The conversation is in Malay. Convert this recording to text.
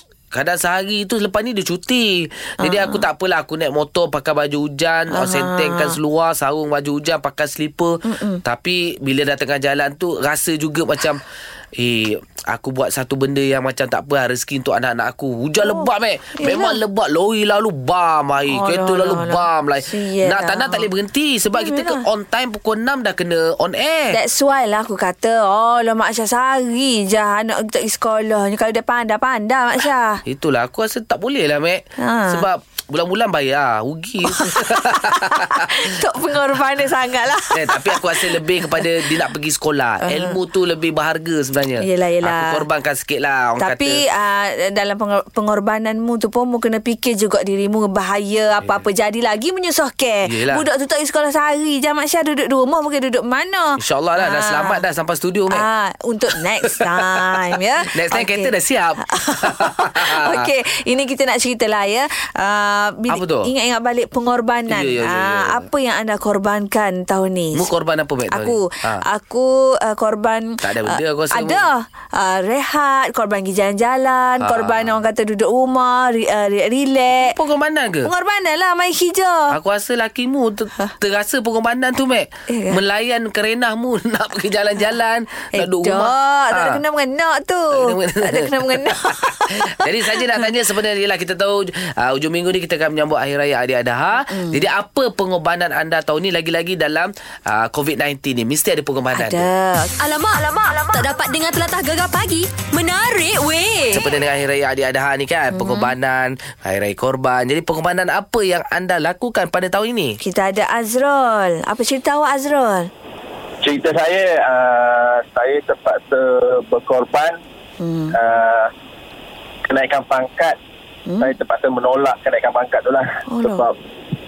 Kadang sehari tu Lepas ni dia cuti Jadi aku Ah. tak apalah Aku naik motor Pakai baju hujan uh Sentengkan seluar Sarung baju hujan Pakai slipper Mm-mm. Tapi Bila dah tengah jalan tu Rasa juga macam Eh Aku buat satu benda yang macam tak apa lah, Rezeki untuk anak-anak aku Hujan oh, lebat mek Memang lebat Lori lalu bam Alah, air Kereta lalu alah, bam lah Sial Nak tak lah. nak tak boleh berhenti Sebab kita ke on time Pukul 6 dah kena on air That's why lah aku kata Oh lah Mak Syah sehari je Anak aku tak pergi sekolah ni. Kalau dia pandai-pandai Mak Syah Itulah aku rasa tak boleh lah Mac Ha. ha. Sebab bulan-bulan bayar Rugi Tak pengorbanan sangat lah eh, Tapi aku rasa lebih kepada Dia nak pergi sekolah uh-huh. Ilmu tu lebih berharga sebenarnya Yelah, yelah. Aku korbankan sikit lah orang Tapi kata. uh, dalam pengor- pengorbananmu tu pun mu kena fikir juga dirimu bahaya apa-apa jadi lagi menyusahkan. Yelah. Budak tu tak pergi sekolah sehari je Mak Syah duduk di rumah mungkin duduk mana. InsyaAllah lah Dah Ah. selamat dah Sampai studio Mac Ah, untuk next time ya. Next time kereta dah siap. Okey, ini kita nak cerita lah ya. Uh, Apa tu? Ingat-ingat balik pengorbanan. Ya, ya, ya, Ah, ya. apa yang anda korbankan tahun ni? Mu korban apa Mac tahun Aku ni? ha. aku uh, korban Tak ada benda ah, aku rasa Ada uh, rehat, korban pergi jalan-jalan, Ah. korban orang kata duduk rumah, re, uh, re, relax. Pengorbanan ke? Pengorbanan lah main hijau. Aku rasa lakimu ter- terasa pengorbanan tu, Mac. Ha. Eh, kan? Melayan kerenahmu nak pergi jalan-jalan, Ha, nak duduk Eh, tak, rumah. tak ada Ah. kena mengena tu. Tak ada Oh, kena mengena. Jadi saja nak tanya sebenarnya lah kita tahu uh, hujung minggu ni kita akan menyambut hari raya Adi Adha. Hmm. Mm. Jadi apa pengorbanan anda tahun ni lagi-lagi dalam uh, COVID-19 ni mesti ada pengorbanan. dia. Ada. Alamak, alamak, alamak. Tak dapat dengar telatah gegar pagi. Menarik weh. Seperti dengan Hari Raya Adi Adha ni Hmm. kan Pengorbanan Hari Raya Korban Jadi pengorbanan apa yang anda lakukan pada tahun ini? Kita ada Azrul. Apa cerita awak Azrul? cerita saya uh, saya terpaksa berkorban hmm. uh, kenaikan pangkat hmm. saya terpaksa menolak kenaikan pangkat tu lah Oh, lah. sebab